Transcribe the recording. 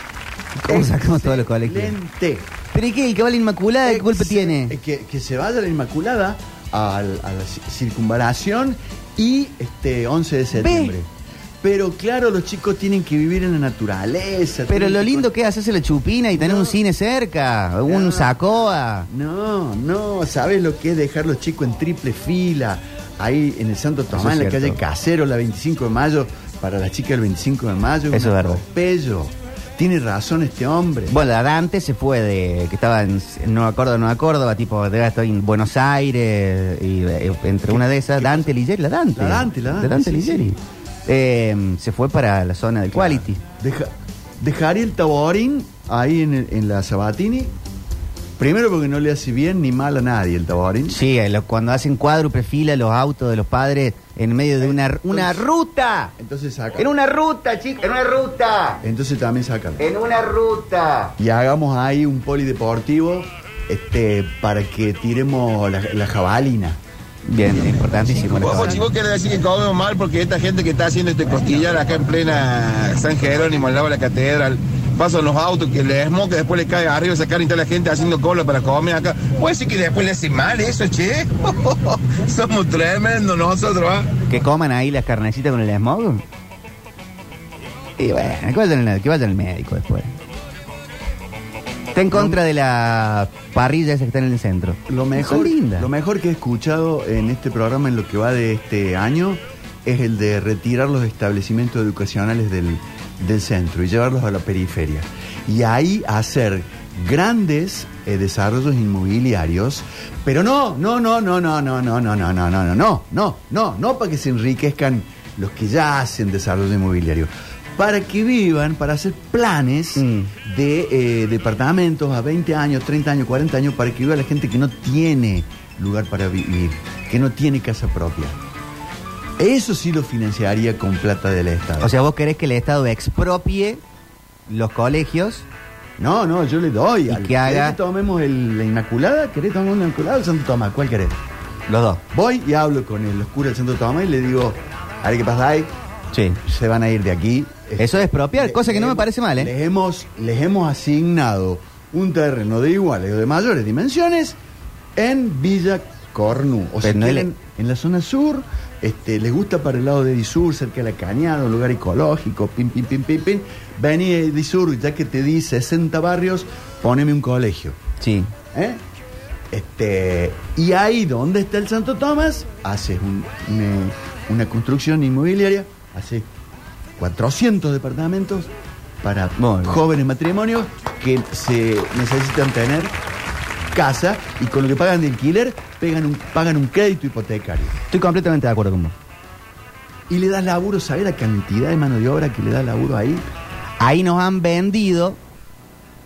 ¿Cómo sacamos todos los colegios? Excelente. ¿Pero y qué? ¿El que va a la Inmaculada qué culpa tiene? Eh, Que, que se vaya a la Inmaculada, al- a la ci- circunvalación y este 11 de septiembre. Pero claro, los chicos tienen que vivir en la naturaleza. Pero tienen lo que lindo que es hacerse la chupina y tener un cine cerca, un sacoa. No, no, ¿sabes lo que es dejar los chicos en triple fila? Ahí en el Santo Tomás, es en la cierto. calle Casero, la 25 de mayo, para las chicas el 25 de mayo. Eso es verdad. Pello. Tiene razón este hombre. Bueno, la Dante se fue de que estaba en, en Nueva Córdoba, Nueva Córdoba, tipo, debe estar en Buenos Aires, y eh, entre una de esas, Dante Ligeri, la Dante. La Dante, la Dante, sí, Ligieri. sí. Eh, se fue para la zona de Quality. Deja, dejaría el taborín ahí en, el- en la Sabatini. Primero porque no le hace bien ni mal a nadie el taborín. Sí, eh, lo- cuando hacen cuádruple fila los autos de los padres en medio de una, una ruta. Entonces saca. En una ruta, chicos, en una ruta. Entonces también saca. En una ruta. Y hagamos ahí un polideportivo este, para que tiremos la, la jabalina. Bien, importantísimo. la Vos, cabalgata. chicos, querés decir que comemos mal porque esta gente que está haciendo este costillar acá en plena San Jerónimo, al lado de la catedral, pasan los autos que le que después le cae arriba esa carne y está la gente haciendo cola para comer acá. Pues sí que después le hace mal eso, che. Somos tremendos nosotros, ¿ah? Que coman ahí las carnecitas con el smog. Y bueno, que vayan, al- que vayan al médico después. Está en contra de la parrilla esa que está en el centro. Lo Son mejor, lindas. lo mejor que he escuchado en este programa en lo que va de este año es el de retirar los establecimientos educacionales del, del centro y llevarlos a la periferia. Y ahí hacer grandes eh, desarrollos inmobiliarios, pero no, no, no, no, no, no, no, no, no, no, no, no, no, no, no, no para que se enriquezcan los que ya hacen desarrollo inmobiliario, para que vivan, para hacer planes de eh, departamentos a 20 años, 30 años, 40 años, para que viva la gente que no tiene lugar para vivir, que no tiene casa propia. Eso sí lo financiaría con plata del Estado. O sea, vos querés que el Estado expropie los colegios. No, no, yo le doy. Y que haga. ¿Querés que tomemos el- la Inmaculada? ¿Querés tomar la Inmaculada o el Santo Tomás? ¿Cuál querés? Los dos. Voy y hablo con el oscuro del Santo Tomás y le digo, a ver qué pasa ahí. Sí. Se van a ir de aquí. Eso es expropiar, cosa que no me parece mal, ¿eh? Les hemos, les hemos asignado un terreno de iguales o de mayores dimensiones en Villa Cornu. O sea, Pero no es la- en la zona sur, este, les gusta para el lado de Edisur, cerca de la cañada, un lugar ecológico, pim, pim, pim, pim, pim. Vení a Edisur, ya que te di 60 barrios, poneme un colegio. Sí. ¿Eh? Este, y ahí donde está el Santo Tomás, haces un- una, una construcción inmobiliaria, haces 400 departamentos para jóvenes matrimonios que se necesitan tener casa y con lo que pagan de alquiler pegan un, pagan un crédito hipotecario. Estoy completamente de acuerdo con vos. Y le das laburo, ¿sabés la cantidad de mano de obra que le da laburo ahí? Ahí nos han vendido